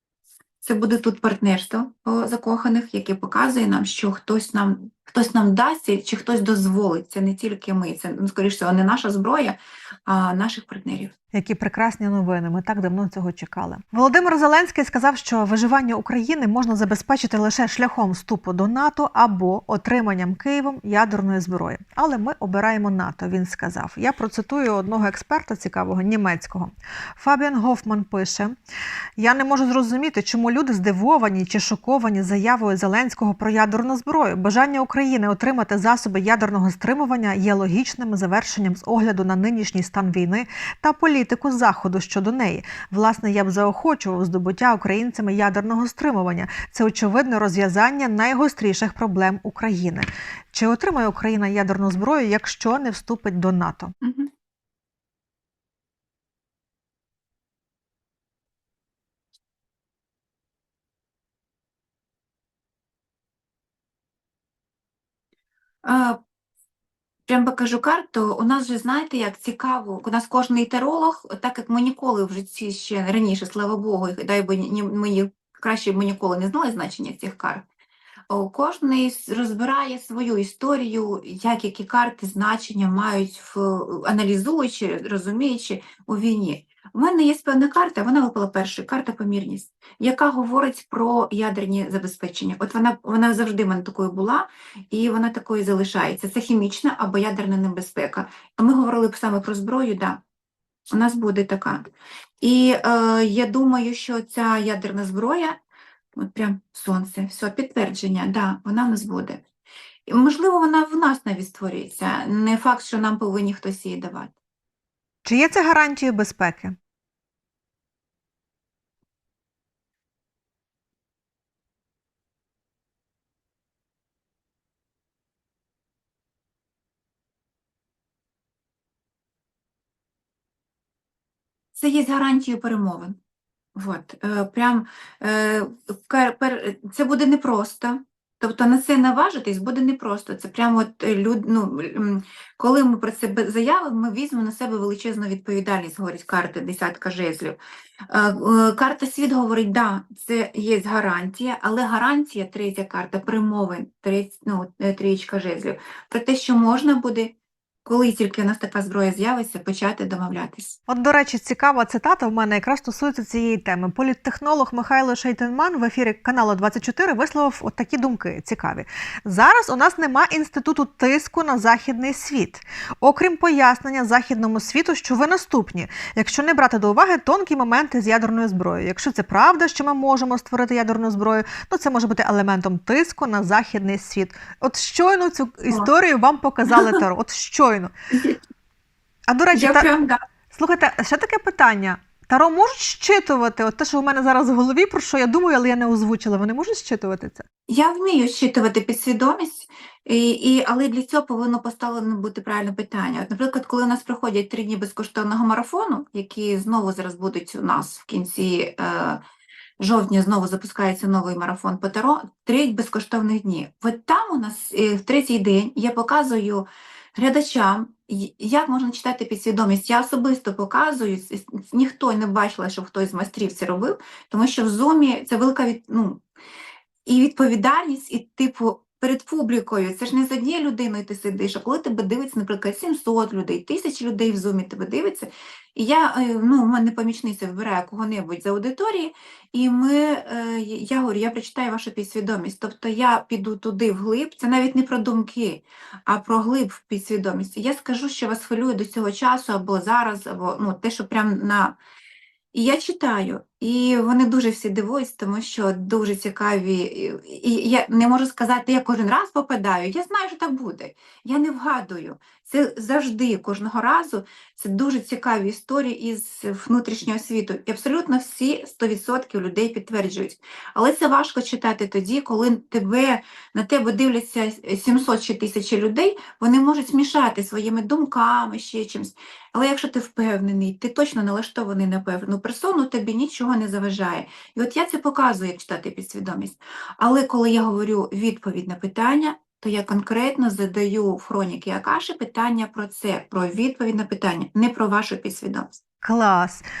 Це буде тут партнерство закоханих, яке показує нам, що хтось нам, хтось нам дасть чи хтось дозволить. Це не тільки ми, це, ну, скоріше не наша зброя, а наших партнерів. Які прекрасні новини. Ми так давно цього чекали. Володимир Зеленський сказав, що виживання України можна забезпечити лише шляхом вступу до НАТО або отриманням Києвом ядерної зброї. Але ми обираємо НАТО. Він сказав. Я процитую одного експерта цікавого німецького. Фабіан Гофман пише: Я не можу зрозуміти, чому люди здивовані чи шоковані заявою Зеленського про ядерну зброю. Бажання України отримати засоби ядерного стримування є логічним завершенням з огляду на нинішній стан війни та політику заходу щодо неї. Власне, я б заохочував здобуття українцями ядерного стримування. Це очевидне розв'язання найгостріших проблем України. Чи отримає Україна ядерну зброю, якщо не вступить до НАТО? Мгм. Прям покажу карту. У нас же, знаєте, як цікаво, у нас кожний таролог, так як ми ніколи в житті ще раніше, слава Богу, дай би ні, ми краще ми ніколи не знали значення цих карт. Кожний розбирає свою історію, як які карти значення мають в аналізуючи, розуміючи у війні. У мене є певна карта, вона випала першою, карта помірність, яка говорить про ядерні забезпечення. От вона, вона завжди в мене такою була, і вона такою залишається. Це хімічна або ядерна небезпека. Ми говорили б саме про зброю, да. У нас буде така. І е, я думаю, що ця ядерна зброя, от прям сонце, все, підтвердження, да, вона в нас буде. Можливо, вона в нас навіть створюється. Не факт, що нам повинні хтось її давати. Чи є це гарантією безпеки? Це є гарантією перемовин. От, е, прям, е, це буде непросто. Тобто на це наважитись буде непросто. Це прямо от е, люд, ну, коли ми про це заявимо, ми візьмемо на себе величезну відповідальність, говорить карта десятка жезлів. Е, е, Карта світ говорить, да, це є гарантія, але гарантія, третя карта, перемовин, треть, ну, трієчка жезлів, про те, що можна буде, коли тільки у нас така зброя з'явиться, почати домовлятись. От, до речі, цікава цитата в мене якраз стосується цієї теми. Політтехнолог Михайло Шейтенман в ефірі каналу 24 висловив от такі думки цікаві. Зараз у нас нема інституту тиску на західний світ, окрім пояснення західному світу, що ви наступні, якщо не брати до уваги тонкі моменти з ядерною зброєю. Якщо це правда, що ми можемо створити ядерну зброю, то це може бути елементом тиску на західний світ. От щойно цю історію вам показали Таро. От щойно. А до речі, Я та... прям, да, Слухайте, ще таке питання. Таро можуть щитувати от те, що у мене зараз в голові, про що я думаю, але я не озвучила. Вони можуть щитувати це? Я вмію щитувати підсвідомість, і, і, але для цього повинно поставлено бути правильне питання. От, наприклад, коли у нас проходять три дні безкоштовного марафону, які знову зараз будуть у нас в кінці е, жовтня, знову запускається новий марафон по Таро, три безкоштовних дні. От там у нас е, в третій день я показую глядачам, як можна читати підсвідомість. Я особисто показую, ніхто не бачила, що хтось з майстрів це робив, тому що в зумі це велика від, ну, і відповідальність, і типу перед публікою. Це ж не з однією людиною ти сидиш, а коли тебе дивиться, наприклад, 700 людей, тисяч людей в зумі тебе дивиться. І я, е, ну, у мене помічниця вибирає кого-небудь з аудиторії, і ми, е, я говорю, я прочитаю вашу підсвідомість. Тобто я піду туди вглиб, це навіть не про думки, а про глиб в підсвідомість. Я скажу, що вас хвилює до цього часу, або зараз, або ну, те, що прям на. І я читаю, І вони дуже всі дивуються, тому що дуже цікаві. І я не можу сказати, я кожен раз попадаю. Я знаю, що так буде. Я не вгадую. Це завжди кожного разу. Це дуже цікаві історії із внутрішнього світу. І абсолютно всі 100% людей підтверджують. Але це важко читати тоді, коли тебе на тебе дивляться 700 чи тисячі людей, вони можуть змішати своїми думками, ще чимось. Але якщо ти впевнений, ти точно налаштований на певну персону, тобі нічого не заважає. І от я це показую, як читати підсвідомість. Але коли я говорю відповідь на питання, то я конкретно задаю хроніки Акаші питання про це, про відповідь на питання, не про вашу підсвідомість. Клас.